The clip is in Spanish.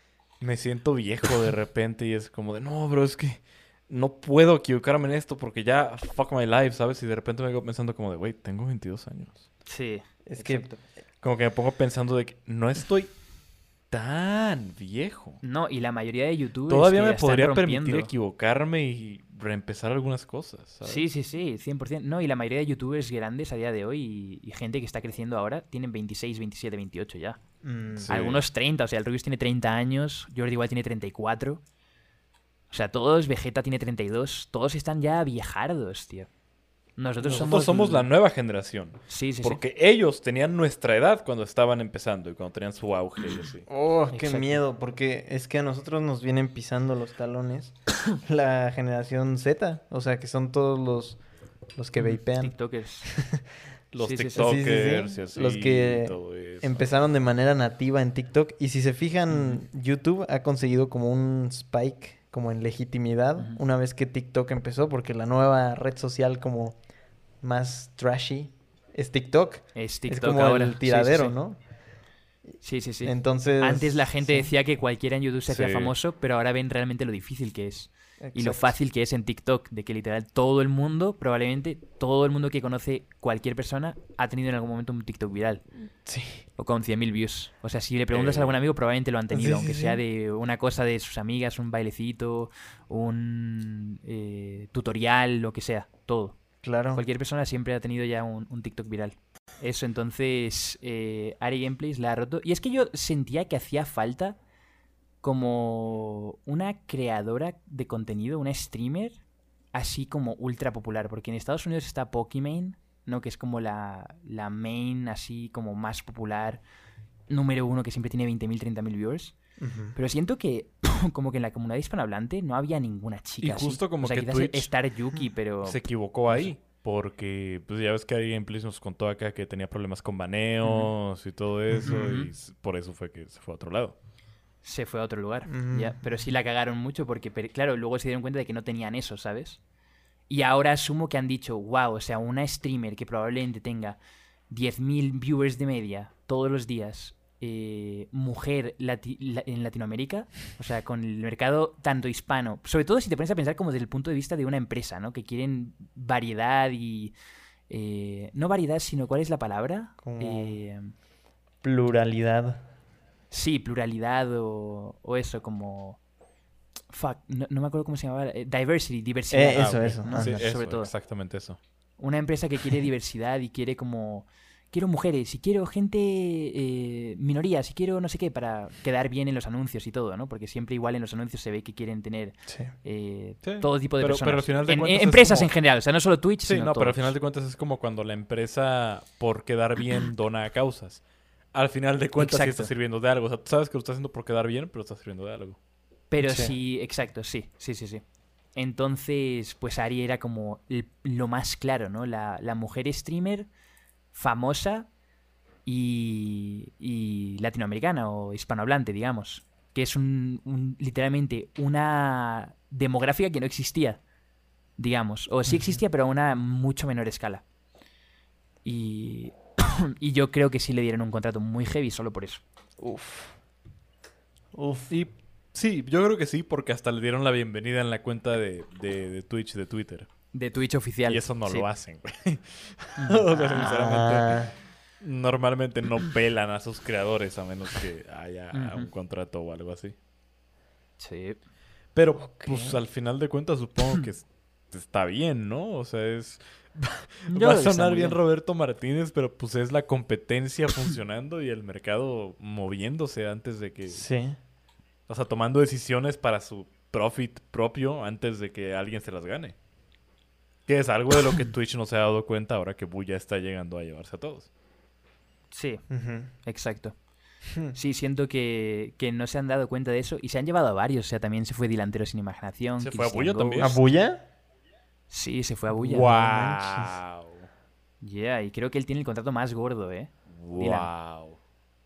Me siento viejo de repente y es como de, no, bro, es que no puedo equivocarme en esto porque ya fuck my life, ¿sabes? Y de repente me vengo pensando como de, güey, tengo 22 años. Sí. Es que. Como que me pongo pensando de que no estoy tan viejo. No, y la mayoría de YouTube Todavía me podría permitir equivocar equivocarme y reempezar algunas cosas, ¿sabes? Sí, sí, sí, 100%. No, y la mayoría de youtubers grandes a día de hoy y, y gente que está creciendo ahora tienen 26, 27, 28 ya. mm, Sí. Algunos 30, o sea, el Rubius tiene 30 años, Jordi igual tiene 34. O sea, todos, Vegeta tiene 32, todos están ya viejardos, tío. Nosotros, Nosotros somos la nueva generación. Sí, sí, sí. Porque ellos tenían nuestra edad cuando estaban empezando y cuando tenían su auge y así. Oh, qué Exacto. miedo, porque es que a nosotros nos vienen pisando los talones la generación Z, o sea, que son todos los, los que vapean. TikTokers. Los Sí. TikTokers Sí, sí, sí. y así. Los que. Empezaron de manera nativa en TikTok y si se fijan, YouTube ha conseguido como un spike, como en legitimidad, una vez que TikTok empezó, porque la nueva red social como más trashy es TikTok. Es es TikTok como ahora. el Sí, tiradero, sí, sí. ¿no? Sí, sí, sí. Entonces... Antes la gente sí, decía que cualquiera en YouTube se hacía Sí. famoso, pero ahora ven realmente lo difícil que es. Y lo fácil que es en TikTok, de que literal todo el mundo, probablemente todo el mundo que conoce cualquier persona, ha tenido en algún momento un TikTok viral. Sí. O con 100.000 views. O sea, si le preguntas Eh, a algún amigo, probablemente lo han tenido, sí, aunque sea de una cosa de sus amigas, un bailecito, un eh, tutorial, lo que sea, todo. Claro. Cualquier persona siempre ha tenido ya un, un TikTok viral. Eso, entonces, eh, Ari Gameplays la ha roto. Y es que yo sentía que hacía falta como una creadora de contenido, una streamer, así como ultra popular. Porque en Estados Unidos está Pokimane, ¿no? Que es como la, la main, así como más popular, número uno, que siempre tiene 20.000, 30.000 viewers. Pero siento que, como que en la comunidad hispanohablante no había ninguna chica. Y así. justo como o sea, que Twitch Star Yuki, pero. Se equivocó ahí. Porque, pues ya ves que Ari Gameplays nos contó acá que tenía problemas con baneos y todo eso. Y por eso fue que se fue a otro lado. se fue a otro lugar. Ya. Pero sí la cagaron mucho porque, claro, luego se dieron cuenta de que no tenían eso, ¿sabes? Y ahora asumo que han dicho, wow, o sea, una streamer que probablemente tenga 10.000 viewers de media todos los días, eh, mujer lati- la- en Latinoamérica, o sea, con el mercado tanto hispano, sobre todo si te pones a pensar como desde el punto de vista de una empresa, ¿no? Que quieren variedad y... eh, no variedad, sino ¿cuál es la palabra? Como- Eh, Pluralidad. Sí, pluralidad o, o eso, como... Fuck, no, no me acuerdo cómo se llamaba. eh, diversity, diversidad. Eh, eso, ok. eso. ¿no? Sí, Ajá. eso, Sobre todo. exactamente eso. Una empresa que quiere diversidad y quiere como... Quiero mujeres y quiero gente, eh, minorías y quiero no sé qué para quedar bien en los anuncios y todo, ¿no? Porque siempre igual en los anuncios se ve que quieren tener Sí. eh, Sí, todo tipo de pero- personas. pero al final de En- cuentas en- es empresas como- en general, o sea, no solo Twitch, Sí, sino no, pero al final de cuentas es como cuando la empresa, por quedar bien, dona a causas. Al final de cuentas sí está sirviendo de algo. O sea, tú sabes que lo está haciendo por quedar bien, pero está sirviendo de algo. Pero Sí. sí. exacto, sí, sí, sí, sí. Entonces, pues Ari era como el- lo más claro, ¿no? La, la mujer streamer famosa y, y latinoamericana o hispanohablante, digamos. Que es un, un- literalmente una demográfica que no existía, digamos. O sí existía, pero a una mucho menor escala. Y, y yo creo que sí le dieron un contrato muy heavy solo por eso. Uf. Uf. Y sí, yo creo que sí, porque hasta le dieron la bienvenida en la cuenta de, de- de Twitch, de Twitter. De Twitch oficial. Y eso no sí. lo hacen, güey. o sea, sinceramente, Ah, normalmente no pelan a sus creadores a menos que haya un contrato o algo así. Sí. Pero, pues al final de cuentas, supongo que es- está bien, ¿no? O sea, es. Yo Va a sonar bien. Roberto Martínez, pero pues es la competencia funcionando y el mercado moviéndose antes de que. sí. O sea, tomando decisiones para su profit propio antes de que alguien se las gane. Que es algo de lo que Twitch no se ha dado cuenta ahora que Buya está llegando a llevarse a todos. Sí, exacto. Hmm. Sí, siento que, que no se han dado cuenta de eso y se han llevado a varios. O sea, también se fue Delantero sin imaginación. ¿Se fue a Bulla también? ¿A. Bulla? Sí, se fue a Bulla. ¡Wow! Yeah, y creo que él tiene el contrato más gordo, ¿eh? Dylan.